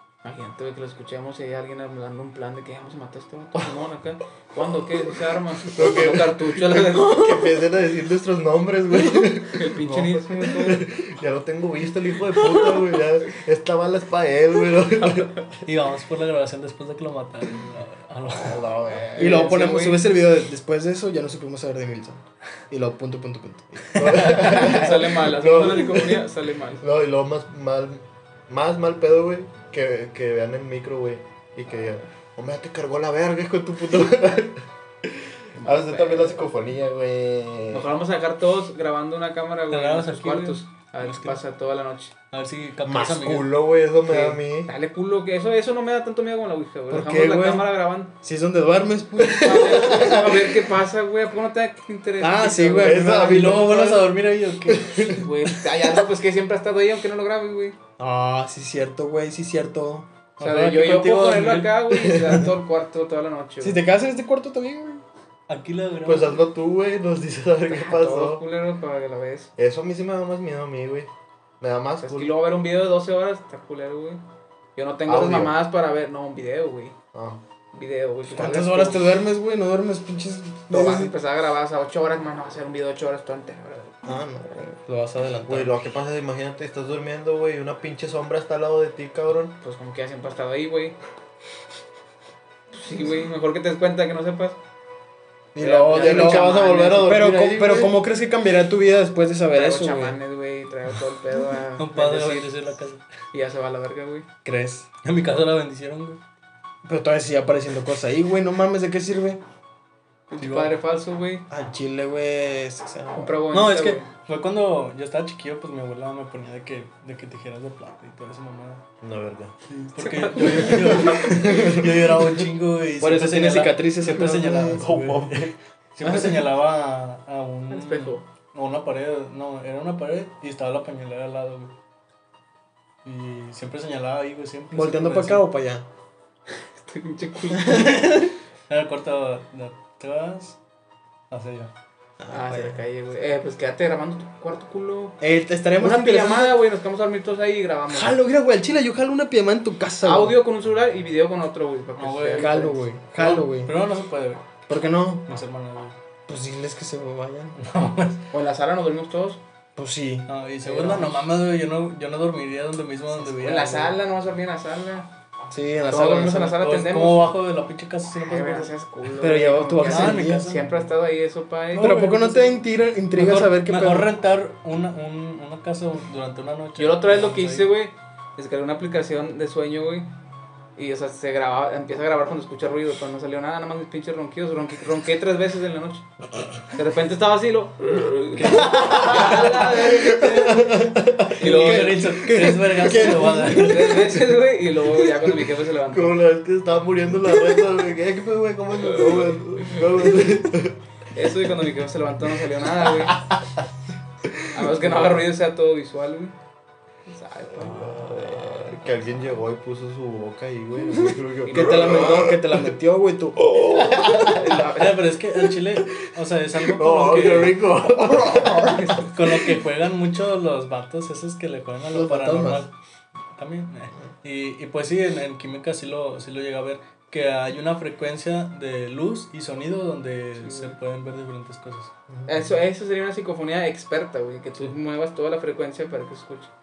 Imagínate, güey, que lo escuchemos y hay alguien hablando un plan de que vamos a matar a este vato Simón acá. ¿Cuándo? ¿Qué? ¿Qué arma? Un cartucho, la verga. Que empiecen a decir nuestros nombres, güey. El pinche No. Nilsson, güey. ya lo tengo visto, el hijo de puta, güey. Ya esta bala es para él, güey. Y vamos por la grabación después de que lo mataron. A lo- a lo- No, güey. Y Sí, luego ponemos, güey. subes el video de- después de eso, ya no supimos saber de Milton. Y luego punto, punto, punto. Sale mal. Hacemos la psicofonía, sale mal. No, y luego más mal, más mal pedo, güey, que, que vean el micro, güey, y que digan, hombre, ya te cargó la verga, hijo de tu puta madre". A veces también la psicofonía, güey. Mejor vamos a dejar todos grabando una cámara, güey, en Grabamos nuestros aquí, güey. cuartos. A ver Es qué que- pasa toda la noche. A ver si capturas a Más Miguel. culo, güey, eso me Sí. da a mí. Dale culo, que eso, eso no me da tanto miedo como la Ouija, güey. ¿Por Dejamos qué, la güey? cámara grabando. Si es donde duermes, pues. A ver, a ver qué pasa, güey. ¿A poco no te da interés? Ah, sí, güey. Esa, primero- a mí Y no. luego vuelves a dormir ahí o qué. Güey, ay, algo, pues que siempre ha estado ahí, aunque no lo grabe, güey. Ah, sí, cierto, güey, sí, cierto. O sea, Ajá, yo, aquí yo contigo, puedo ponerlo Miguel. acá, güey, y se da todo el cuarto, toda la noche. Si güey. te quedas en este cuarto también, güey. Aquí la grabamos. Pues hazlo tú, güey, nos dices a ver qué Todos pasó. culeros Ah, para que la veas. Eso a mí sí me da más miedo a mí, güey. Me da O más sea, es que culo. luego ver un video de 12 horas está culero, güey. Yo no tengo esas Audio. mamadas para ver, no, un video, güey. Ah, video, güey. que ¿Cuántas salga horas te como- duermes, güey? No duermes pinches. No, vas a meses. empezar a grabar hasta 8 horas, mano. Vas a hacer un video de 8 horas todo entero, ¿verdad? Ah, no, güey. Lo vas a Güey, adelantar. lo que pasa es, imagínate, estás durmiendo, güey, y una pinche sombra está al lado de ti, cabrón. Pues como que ya siempre ha estado ahí, güey. Pues Sí, güey, mejor que te des cuenta que no sepas. Y luego, Ya y Ya no luego- nunca vas a volver a dormir. Pero, ahí, co- pero güey. ¿cómo crees que cambiará tu vida después de saber Traigo eso, güey? chamanes, güey, traigo todo el pedo a... Un padre va a bendecir, bendecir la casa. Y ya se va a la verga, güey. ¿Crees? En mi casa la bendicieron, güey. Pero todavía sigue apareciendo cosas ahí, güey. No mames, ¿de qué sirve? Pinche Digo- padre falso, güey. Al chile, güey. es- o sea, Compra bonita, No, es que güey. fue cuando yo estaba chiquillo, pues mi abuela me ponía de que, de que tijeras de plata y toda esa mamada. No, verdad. Porque yo, yo, yo- yo lloraba un chingo güey, y Por eso tiene señala- cicatrices. Siempre ¿no? señalaba. Oh, güey. wow. Siempre señalaba a, a un Al espejo. A una pared. No, era una pared y estaba la pañalera al lado, güey. Y siempre señalaba ahí, güey, siempre. ¿Volteando para acá o para allá? Estoy Este pinche culo. Era corta de atrás hacia allá. Ah, se la calle, güey. Eh, pues quédate grabando tu cuarto culo. Eh, te estaremos Una pijamada, güey. Nos quedamos a dormir todos ahí y grabamos. Jalo, mira, güey, al chile yo jalo una pijamada en tu casa, güey. Audio con un celular y video con otro, güey. para que No, se güey, vea Jalo, diferente. güey. Jalo, No, güey. Pero no se puede, güey. ¿Por qué no? Mis hermanos, güey. Pues diles que se vayan. No, pues, O en la sala nos dormimos todos. Pues sí. no, y segunda, no mames, güey. Yo no, yo no dormiría donde mismo donde vivía. en Pues, la güey. sala, no vas a dormir en la sala. Sí, en la Todos sala. dormimos en la sala, Pues, atendemos. ¿Cómo bajo de la pinche casa si no Ay, pasa güey, no por- seas culo, Pero ya güey, tú como vas que a hace- en mi casa. Siempre ha estado ahí eso, pa. eh. No, Pero ¿a güey, poco no pues, te intriga, intriga Mejor- saber qué Mejor pedo? rentar una, un- una casa durante una noche. Yo la otra vez lo que Vamos hice, ahí. güey, descargué una aplicación de sueño, güey. Y, o sea, se graba, empieza a grabar cuando escucha ruido, pero no salió nada, nada más mis pinches ronquidos. Ronqué, ronqué tres veces en la noche. De repente estaba así, lo. Y luego ¿Qué? me Richard, tres vergas que lo va a dar. tres veces, güey, y luego ya cuando mi jefe se levantó. Como la vez que estaba muriendo la reta, güey. ¿Qué qué fue, güey? ¿Cómo se no, güey? No, güey. Eso y cuando mi jefe se levantó no salió nada, güey. A menos que no haga ruido y sea todo visual, güey. pues, Sabe, pa. Que alguien llegó y puso su boca ahí, güey. Yo creo Que te la metió, que te la metió, güey, tú. Oye, Pero es que el chile, o sea, es algo con, Oh, lo qué que, rico. con lo que juegan mucho los vatos esos que le juegan a lo Los paranormal. fantasmas. También. eh. Y, y pues sí, en, en química sí lo, sí lo llega a ver. Que hay una frecuencia de luz y sonido donde se pueden ver diferentes cosas. Eso, eso sería una psicofonía experta, güey, que tú muevas toda la frecuencia para que se escuche.